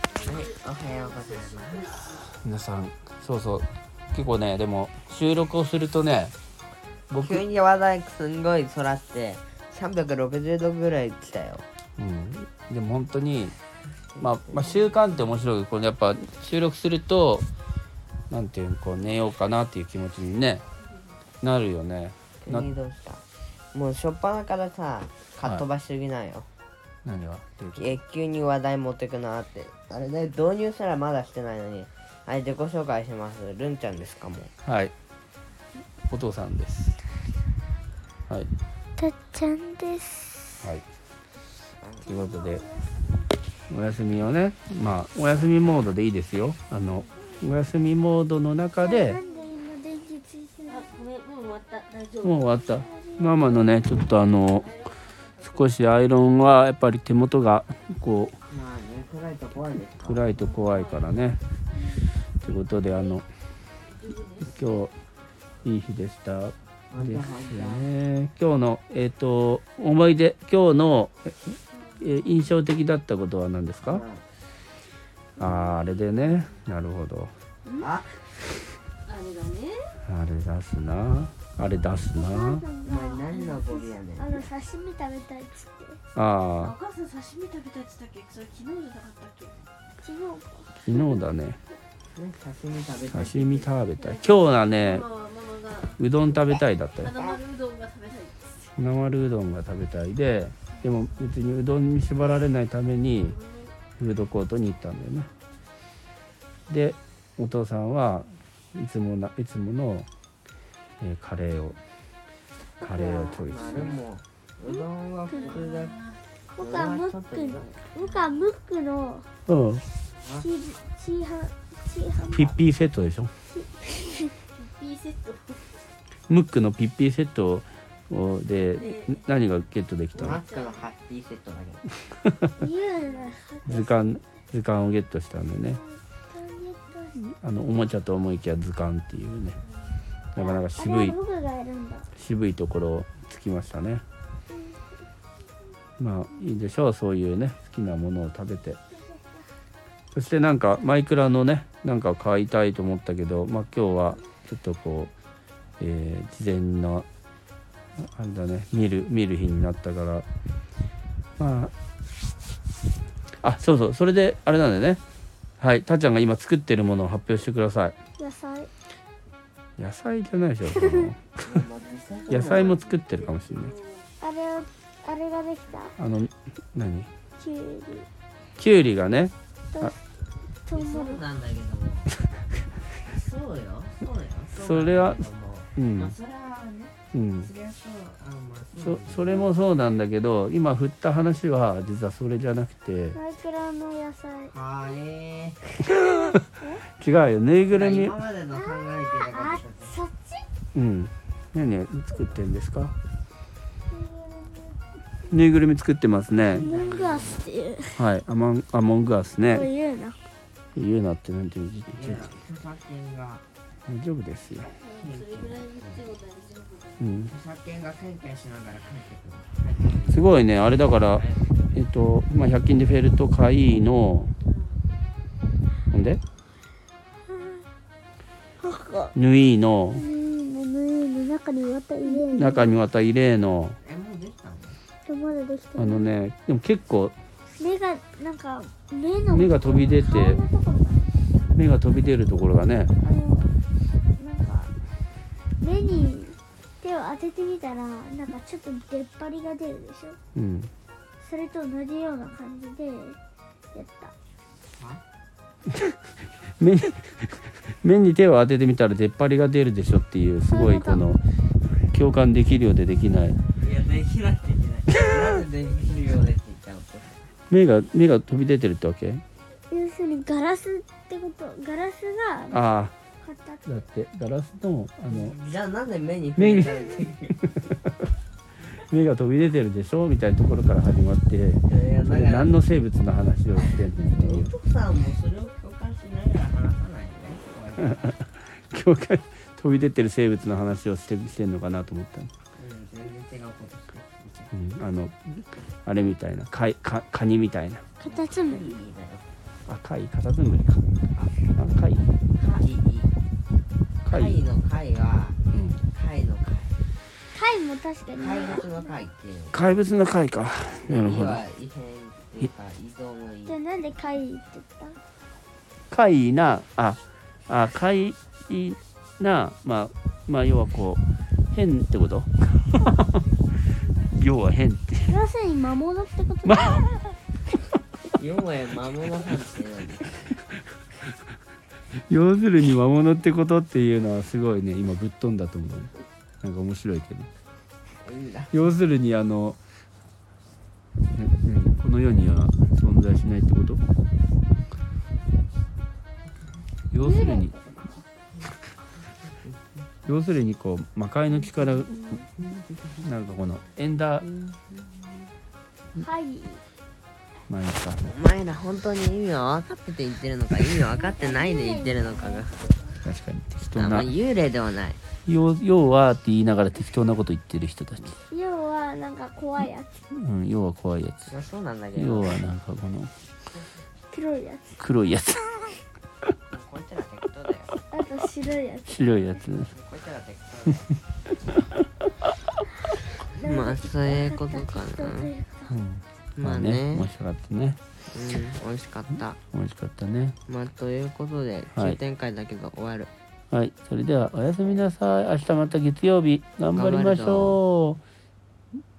おはようございます。皆さん、そうそう。結構ね、でも収録をするとね、僕、急に話題すんごいそらって、360度ぐらい来たよ。うん、でも本当に、まあ、まあ、習慣って面白い。このやっぱ収録すると、なんていうのこう寝ようかなっていう気持ちにね、なるよね。急なにどうしたもう初っ端からさ、かっ飛ばしすぎないよ。何が？どういうことえ急に話題持ってくなって。あれね、導入すらまだしてないのに。はい、自己紹介します。るんちゃんですか、もう。はい。お父さんです。はい。たっちゃんです。はい。ということで、お休みをね、まあ、お休みモードでいいですよ。あの、お休みモードの中でな、んで今電気ついてない。ごめん、もう終わった。大丈夫。もう終わった。ママのね、ちょっとあの、少しアイロンはやっぱり手元がこうまあね、暗いと怖いです暗いと怖いからね。ということであの今日いい日でした。ですよね。今日のえっ、と思い出今日のええ印象的だったことは何ですか？あーあれでね。なるほど。あ、あれだね。あれ出すな。あれ出すな。お前何のゴミやねんあ。の刺身食べたいっつって。おああ母さん刺身食べたいって言ったっけそれ昨日じゃなかったっけ昨日か。昨日だね。ね、刺身食べたい。刺身食べたい。今日はマねマはママがうどん食べたいだったよ。花丸うどんが食べたいって生ルうどんが食べたいででも別にうどんに縛られないためにフードコートに行ったんだよねでお父さんはいつもないつもの、えーカレーをカレーをチョイまあでも、うどんは普通だ僕はムックの、僕はムックのスうんチーズ、チーハン、チーハンバーガー。ピッピーセットでしょピーセット。ムックのピッピーセットをでね何がゲットできたマッのクのハッピーセットだけど。言うな。図鑑図鑑をゲットしたんでねああのおもちゃと思いきや図鑑っていうねなかなか渋れいは僕がやるんだ。渋いところをつきましたねまあいいでしょうそういうね好きなものを食べてそしてなんかマイクラのねなんか買いたいと思ったけどまあ今日はちょっとこう、えー事前のあれだね見る見る日になったからまああそうそうそれであれなんだよねはいたっちゃんが今作ってるものを発表してください野菜。野菜じゃないでしょそのまあ実際野菜も作ってるかもしれないあれを、あれができた。あの何きゅうり。きゅうりがねとあ、とうそもろうなんだけども。そうよ、そうよ。それはそうなんうんだけどもまあそれはね、うんそりゃそう、あのまあそうそそれもそうなんだけど今振った話は実はそれじゃなくてマイクラの野菜。はーい。違うよぬいぐるみ今までの考えてなかあったこと、そっち。うん何作ってんですかぬいぐるみ作ってますねモンガースっていう。はいアマンアモングアスこれね言うな。言うなってなんて言ういや、著作権が、大丈夫ですようんそれぐらいにしても大丈夫だよ。うん著作権がケンケンしながら書いてくる。書いてくるすごいねあれだからえっとまあ100均でフェルト買いのほんで縫いの縫いの縫いの中にまた入れるの。中にまた異例のえ、もうできたのまだできてあのない。ねでも結構目がなんか目の目が飛び出て顔のところが目が飛び出るところがねあのなんか目に手を当ててみたらなんかちょっと出っ張りが出るでしょ。うんそれと同じような感じでやった。目に 目に手を当ててみたら出っ張りが出るでしょっていうすごいこの共感できるようでできないいや、できないといけない。なんでできるようでって言ったの目が目が飛び出てるってわけ要するにガラスってことガラスがああ形だってガラスのあのじゃあなんで目に目に触れたの目が飛び出てるでしょみたいなところから始まっていやそれ何の生物の話をしてんのっていうお父さんもそれを共感しながら話さないでね。教会飛び出てる生物の話をしてしてんのかなと思ったのうん全然違うことしてうん、あのあれみたいなカイカカニみたいなカタツムいいリだよ赤いカタツムリかあ赤いいいいい貝貝の貝はうん貝の貝貝も確かに怪物の貝っていう怪物の貝かなるのほ貝どは異変っていうか異常の異じゃあなんで貝って言った貝なああ貝なまあまあ要はこう変ってこと 要は変って要するに魔物ってことま4枚魔物なんてなんだ要するに魔物ってことっていうのはすごいね今ぶっ飛んだと思うなんか面白いけどうんだ要するにあの、ねうんこの世には存在しないってこと要するに要するにこう魔界の力なんかこのエンダー貝マイかお前ら本当に意味は分かってて言ってるのか意味分かってないで言ってるのかが確かに適当あんまな幽霊ではない要要はって言いながら適当なこと言ってる人たち、要はなんか怖いやつうん、要は怖いやつまあそうなんだけ要どはなんかこの黒いや黒いやつこいつら適当だよこつあと白いや白いやつ いつら適当だよつなんかまあそういうことかな適当というかうんまあね面白かったねうん美味しかった美味しかったねまあということではい急展開だけど終わるはい、それではおやすみなさい。明日また月曜日頑張りましょう。